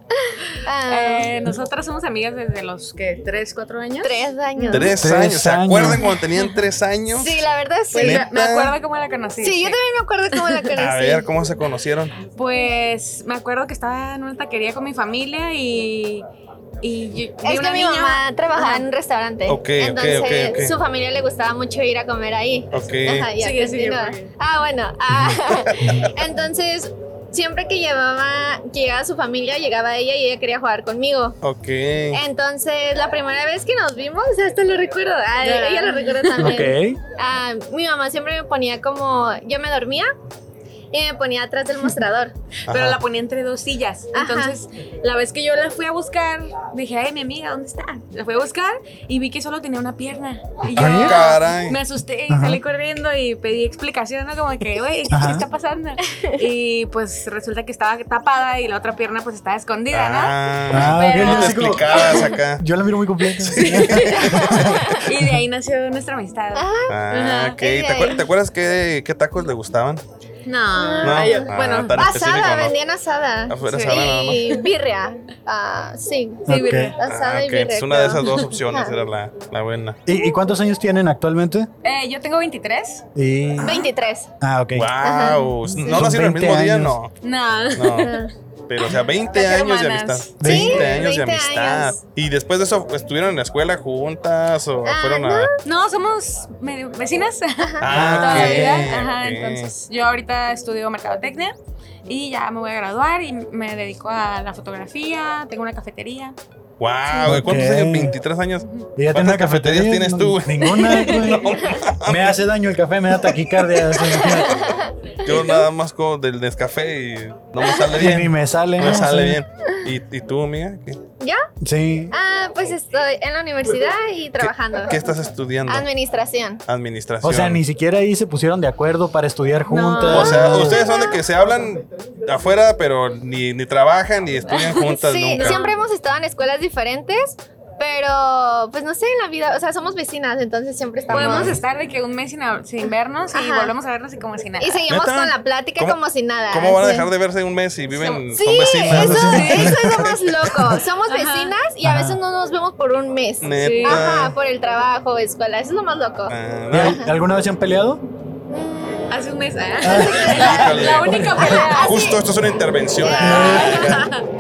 Ah, Eh, nosotras somos amigas desde los que tres, cuatro años. tres años. Tres, Tres años. ¿Se años. acuerdan cuando tenían tres años? Sí, la verdad sí. Pues me- me ¿Neta? acuerdo cómo la conocí. Sí, yo también me acuerdo cómo la conocí. A ver, ¿cómo se conocieron? Pues me acuerdo que estaba en una taquería con mi familia y. y yo- vi Es que una mi niña- mamá trabajaba Ajá. en un restaurante. Ok, ok, entonces ok, ok. su familia le gustaba mucho ir a comer ahí. Ok. Ajá, ya Sigue, sigue, continúa. porque- Ah, bueno. ah, entonces, siempre que llevaba, que llegaba su familia, llegaba ella y ella quería jugar conmigo. Ok. Entonces, la primera vez que nos vimos, hasta lo recuerdo. Ah, Ya. ella lo recuerda también. ok. Ah, mi mamá siempre me ponía como, yo me dormía y me ponía atrás del mostrador. Pero Ajá. la ponía entre dos sillas. Ajá. Entonces, la vez que yo la fui a buscar, dije, ay, mi amiga, ¿dónde está? La fui a buscar y vi que solo tenía una pierna. Y yo Ah, caray. me asusté y Ajá. salí corriendo y pedí explicación, ¿no? Como que, güey, ¿qué Ajá. está pasando? Y pues resulta que estaba tapada y la otra pierna pues estaba escondida, ¿no? Ah, ok, Pero- yo te así como- explicabas acá. Yo la miro muy completa. Y de ahí nació nuestra amistad. Ah, Ajá. ok. ¿Te, acuer- te acuerdas qué, qué tacos le gustaban? No. No. Ay, yo- Ah, bueno, tan específico, Asada, ¿no? vendían asada. Ah, fuera Sí. asada nada más. Y birria. Ah, sí. sí, Ok. Asada Ah, y ok, birria. entonces una de creo. esas dos opciones Ajá. era la, la buena. ¿Y, y cuántos años tienen actualmente? eh, yo tengo 23. Y- 23. ah, ok. Ajá. Wow, Sí. no Son nacieron el 20 mismo día, años. no. No. No, Ah. pero o sea, 20 Las años de hermanas. amistad. Sí, 20 años de 20 amistad. años. Y después de eso, ¿estuvieron en la escuela juntas o Ah, fueron a.? No, somos medio vecinas. toda Ah, la ok, vida. Ajá, ok. entonces yo ahorita estudio mercadotecnia y ya me voy a graduar y me dedico a la fotografía, tengo una cafetería. Wow, ¿y ¿cuántos Ok. años? 23 años. ¿Y ya tiene ¿Cuántas una cafetería? cafeterías tienes tú, güey? Eh, Ninguna. güey. me hace daño el café, me da taquicardia. así. Yo nada más como del Nescafé y no me sale Y ni bien. me sale. No me ¿no? sale Sí. bien. ¿Y, y tú, amiga? ¿Qué, Sí. Ah, pues estoy en la universidad y trabajando. qué estás estudiando? Ah, Administración. Administración. O sea, ni siquiera ahí se pusieron de acuerdo para estudiar juntas. No. O sea, ustedes son de que se hablan afuera, pero ni, ni trabajan ni estudian juntas sí, nunca. siempre hemos estado en escuelas diferentes, pero pues no sé, en la vida, o sea, somos vecinas, entonces siempre estamos. Podemos estar de que un mes sin, hab- sin vernos y Ajá. volvemos a vernos y como si nada. y seguimos ¿Neta? con la plática ¿Cómo- como si nada. ¿Cómo van a Sí. dejar de verse un mes si viven Sí, son vecinas? eso, eso es lo más loco. Somos vecinas y a Ajá. veces no nos vemos por un mes. Neta. Ajá, por el trabajo, escuela, eso es lo más loco. Ah, ¿Y al- ¿Alguna vez se han peleado? Hace un mes. ¿eh? la, Ah, la híjole. única pelea. Justo esto es una intervención.